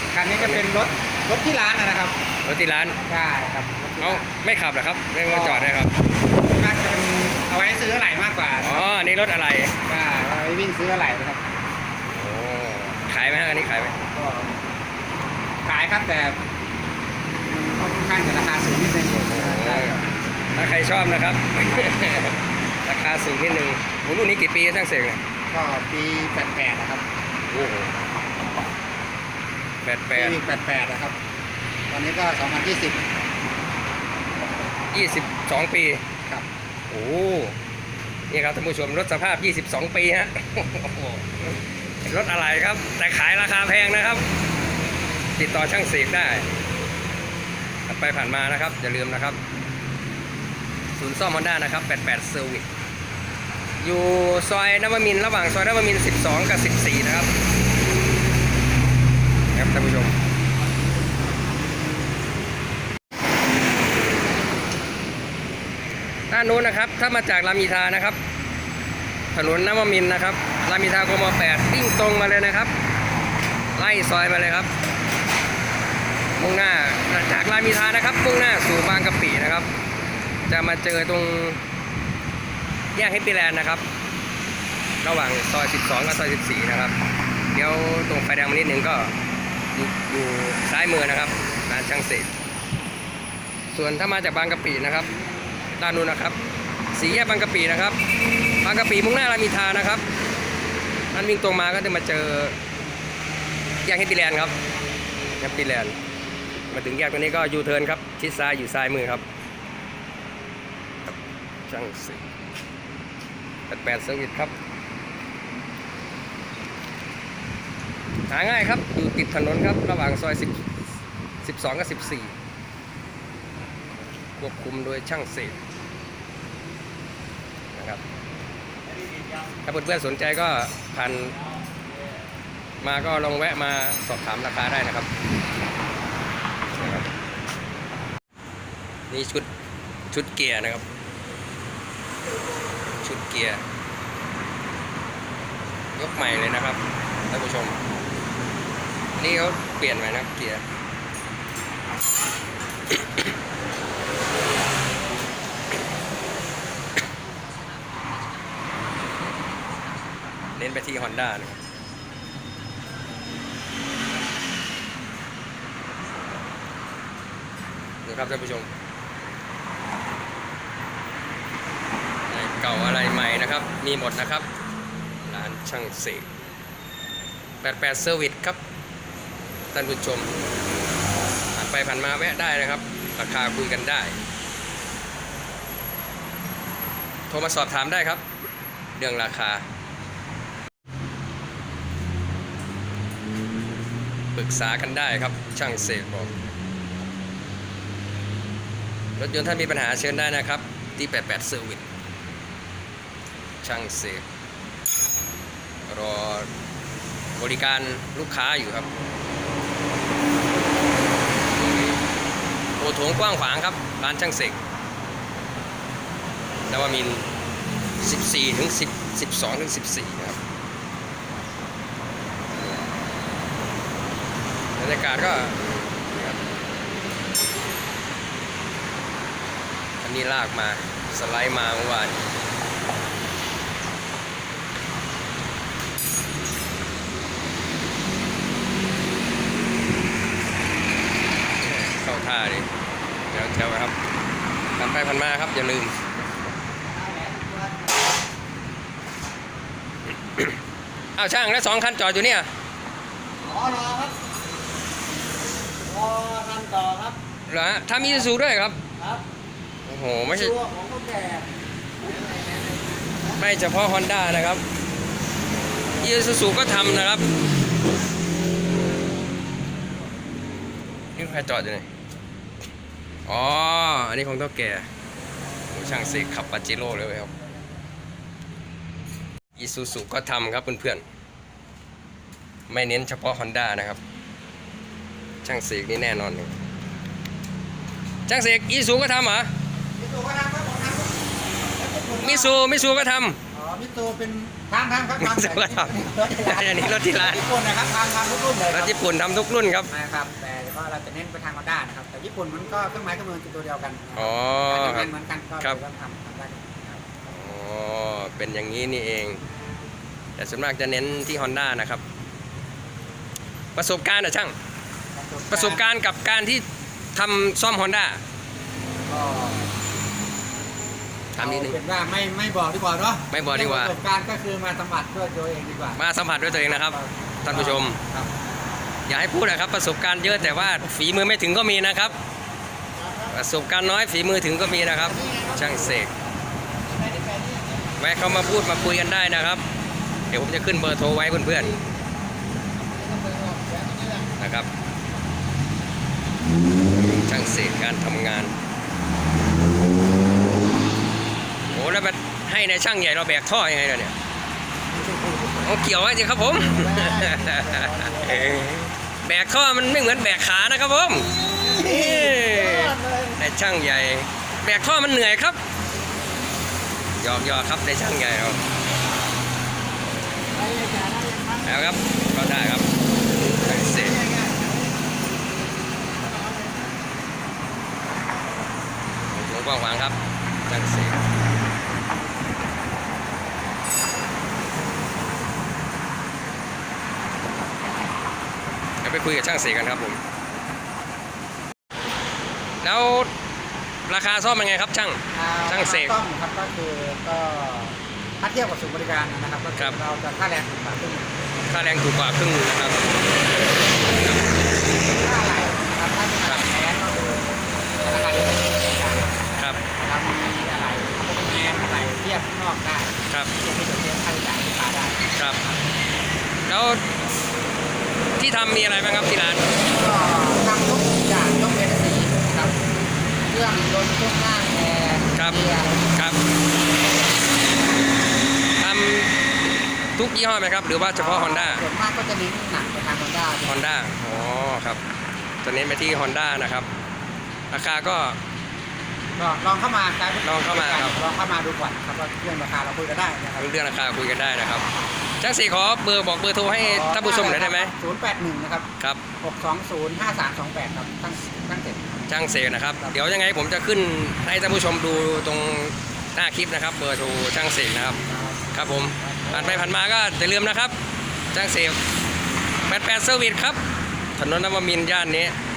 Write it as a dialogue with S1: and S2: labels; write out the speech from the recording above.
S1: คันนี้จะเป็นรถรถที่ร้านนะครับ
S2: รถที่ร้าน
S1: ใช่ครับรถที่
S2: เอา
S1: ร้าน
S2: ไม่ขับเหรอครับไม่มาจอดได้ครับ
S1: น่าจะเป็นเอาไว้ซื้ออะไรมากกว่า
S2: อ๋ออันนี้รถอะไร
S1: ใช่เอาไว้วิ่งซื้ออะไรนะครับ
S2: โอ้ขายไหมฮะอันนี้ขายไหม
S1: ก็ขายครับแต่ค่อนข้างจะราคาสูงนิดนึงใช่ครับ
S2: ถ้าใครชอบนะครับ ราคาสูงนิดนึงโอ้รุ่นนี้กี่ปีช่างเสกเนี่ย
S1: ก็ปี88นะครับ
S2: โอ้โหแปดแปด
S1: ปี88นะครับ ตอนนี้ก็2020
S2: ยี่สิบสองปี
S1: ครับ
S2: โอ้นี่ครับท่านผู้ชมรถสภาพ 22 ปีฮะโอ้โหรถอะไรครับ แต่ขายราคาแพงนะครับ ติดต่อช่างเสกได้ผ่านไปผ่านมานะครับ อย่าลืมนะครับ ศูนย์ซ่อมฮอนด้านะครับ 88เซอร์วิสอยู่ซอยนวมินทร์ระหว่างซอยนวมิน 12 กับ 14 นะครับครับท่านผู้ชม ด้านนู้นนะครับ ถ้ามาจากรามอินทานะครับ ถนนนวมินนะครับ รามอินทากม 8 วิ่งตรงมาเลยนะครับ ไล่ซอยมาเลยครับมุ่งหน้าจากรามอินทานะครับมุ่งหน้าสู่บางกะปินะครับ จะมาเจอตรงแยกให้ปีแลนด์นะครับ ระหว่างซอย 12 กับซอย 14 นะครับ เดี๋ยวตรงไฟแดงมานิดหนึ่งก็อยู่ซ้ายมือนะครับร้านช่างเสกส่วนถ้ามาจากบางกะปินะครับด้านนู้นนะครับ สีแยกบางกะปินะครับ บางกะปิมุ่งหน้ารามอิทานะครับนั่นวิ่งตรงมาก็จะมาเจอแยกให้ปีแลนด์ครับแยกปีแลนด์มาถึงแยกตรงนี้ก็ยูเทิร์นครับชิดซ้ายอยู่ซ้ายมือครับ ช่างสิแปดแปดเซอร์วิสครับ หาง่ายครับ อยู่ติดถนนครับ ระหว่างซอย10 12 กับ 14 ควบคุมโดยช่างเสกนะครับ ถ้าเพื่อนๆสนใจก็ผ่านมาก็ลองแวะมาสอบถามราคาได้นะครับ นี่ชุดชุดเกียร์นะครับ ชุดเกียร์ ยกใหม่เลยนะครับท่านผู้ชม นี่เขาเปลี่ยนใหม่นะครับเกียร์เน้นไปที่ Honda นะครับดูครับท่านผู้ชมอะไรเก่าอะไรใหม่ นะครับ มีหมดนะครับ ร้านช่างเสก88เซอร์วิสครับ ท่านผู้ชมผ่านไปผ่านมาแวะได้นะครับ ราคาคุยกันได้ โทรมาสอบถามได้ครับ เรื่องราคาปรึกษากันได้ครับ ช่างเสกบอกรถยนต์ท่านมีปัญหาเชิญได้นะครับ ที่ 88เซอร์วิส ช่างเสกรอบริการลูกค้าอยู่ครับโอถงกว้างขวางครับ ร้านช่างเสกนวมิน 14 ถึง 10 12 ถึง 14 นะครับบรรยากาศก็อันนี้ลากมา สไลด์มาเมื่อวาน เข้าท่าดิ เดี๋ยวเจ้าครับผ่านไปผ่านมาครับอย่าลืมอ้าวช่างแล้วสองคันจอดอยู่เนี่ย
S3: อ๋อรอครับรอทำต่อครับ
S2: เหรอฮะทำอีซูด้วยครับ
S3: ครับ
S2: โอ้โหไม่ใช่
S3: ตัวของคนแก่
S2: ไม่เฉพาะ Honda นะครับอีซูก็ทำนะครับนี่ใครจอดอยู่ไหน อ๋อ อันนี้ของเท่าแก่โอ้ช่างเสกขับปาเจโร่เลยครับอีซูซูก็ทำครับเพื่อนๆ ไม่เน้นเฉพาะ Honda นะครับ ช่างเสกนี่แน่นอนเลยช่างเสกอีซูก็ทำเหรอ
S3: มิตูก็ทำครับผมทำครับ
S2: มิซูมิซูก็ท
S3: อ๋อมิตูเป็นทางทางครับทาง
S2: มิซูก็ทำอันนี้รถที่ร้าน
S3: ญี่ปุ่นนะครับทางทางทุกรุ่นเลยำค
S2: ร
S3: รั
S2: ถ
S3: บ
S2: ญี่ปุ่นทำทุกรุ่นครับ
S1: นะครับแต่ ก็เราจะเน้นไปทางฮอนด้านะครับ แต่ญี่ปุ่นมันก็เครื่องไม้เครื่องมือคือตัวเดียวกัน
S2: อ๋อ
S1: การ
S2: ค
S1: ทำ
S2: รั
S1: งา
S2: บ
S1: นเหมือนกันก็
S2: ครับ
S1: ต้องทำทำได้ครับ
S2: อ๋อเป็นอย่างนี้นี่เอง แต่ส่วนมากจะเน้นที่ Honda นะครับ ประสบการณ์นะช่าง ประสบการณ์กับการที่ทำซ่อม Honda
S1: ก็
S2: ถามนิดนึง
S1: เอาเป็นว่าไม่ไม่บอกดีกว่าเนาะ
S2: ไม่บอกดีกว่า
S1: ประสบการณ์ก็คือมาสัมผัสด้วยตัวเองดีกว่า
S2: มาสัมผัสด้วยตัวเองนะครับ ท่านผู้ชม
S1: ครับ
S2: อย่าให้พูดนะครับประสบการณ์เยอะแต่ว่าฝีมือไม่ถึงก็มีนะครับ ประสบการณ์น้อยฝีมือถึงก็มีนะครับ ช่างเสกแวะเข้ามาพูดมาคุยกันได้นะครับ เดี๋ยวผมจะขึ้นเบอร์โทรไว้เพื่อนๆนะครับช่างเสกการทำงานโอ้แล้วมาให้ในช่างใหญ่เราแบกท่อยังไงเนี่ยเอาเกี่ยวไว้สิครับผม แบกท่อมันไม่เหมือนแบกขานะครับผมนี่ในายช่างใหญ่ แบกท่อมันเหนื่อยครับหยอกหยอกครับในายช่างใหญ่เราแล้วครับก็ได้ครับช่างเสกหลวงกว้างขวางครับช่างเสกเดี๋ยว ไปคุยกับช่างเสกกันครับผม แล้วราคาซ่อมเป็นไงครับ ช่าง
S1: อ่
S2: ช่างเสก
S1: ต้องครับก็คือก็ถ้าเทียบกับศูนย์บริการนะครับก็
S2: ครั
S1: คือบเราจะค่าแรงถูกกว่าครึ่งหนึ่ง
S2: ค่าแรงถูกกว่าครึ่งนะครับ
S1: ค่าอะไรนะครับถ้าเป็นอะไรแท้ก็คือราคาเดียวกัน
S2: ครับ
S1: เรามีอะไรพวกแมนอะไรเทียบข้างนอกได้
S2: ครับ
S1: เทียบที่จะเทียบค่าใช้จ่ายลูกค้าได้
S2: ครับ แล้ว ที่ทำมีอะไรบ้างครับที่ร้าน
S1: ก็ทำทุกอย่างยกเว้นสีนะครับเครื่องยนต์ทุกหน้าแอร์
S2: ครับ
S1: เกียร์
S2: ครับทำทุกยี่ห้อไหมครับ หรือว่าเฉพาะ Honda
S1: ส่วนมากก็จะเน้นหนักไปทาง Honda
S2: Honda อ๋อครับตัวนี้ไปที่ Honda นะครับ ราคาก็
S1: ก็ลองเข้ามาใช้บริก
S2: ลองเข้ามาครับ
S1: ลองเข้ามาดูก่อนครับว่าเรื่องราคาเราคุยกันได้นะครับ
S2: เรื่องราคาคุยกันได้นะครับ ช่างสีขอเบอร์บอกเบอร์โทรให้ท่านผู้ชมหน่อยได้ไหม
S1: ศูนย์แปดหนึ่งนะครับ
S2: ครับ
S1: หกสองศูนย์ห้าสามสองแปดครับตั้งตั้งเสร็จ
S2: ช่างเสกนะครับ เดี๋ยวยังไงผมจะขึ้นให้ท่านผู้ชมดูตรงหน้าคลิปนะครับ เบอร์โทรช่างเสกนะครับ ครับผมผ่านไปผ่านมาก็อย่าลืมนะครับช่างเสกแปดแปดเซอร์วิสครับถนนนวมินทร์ย่านนี้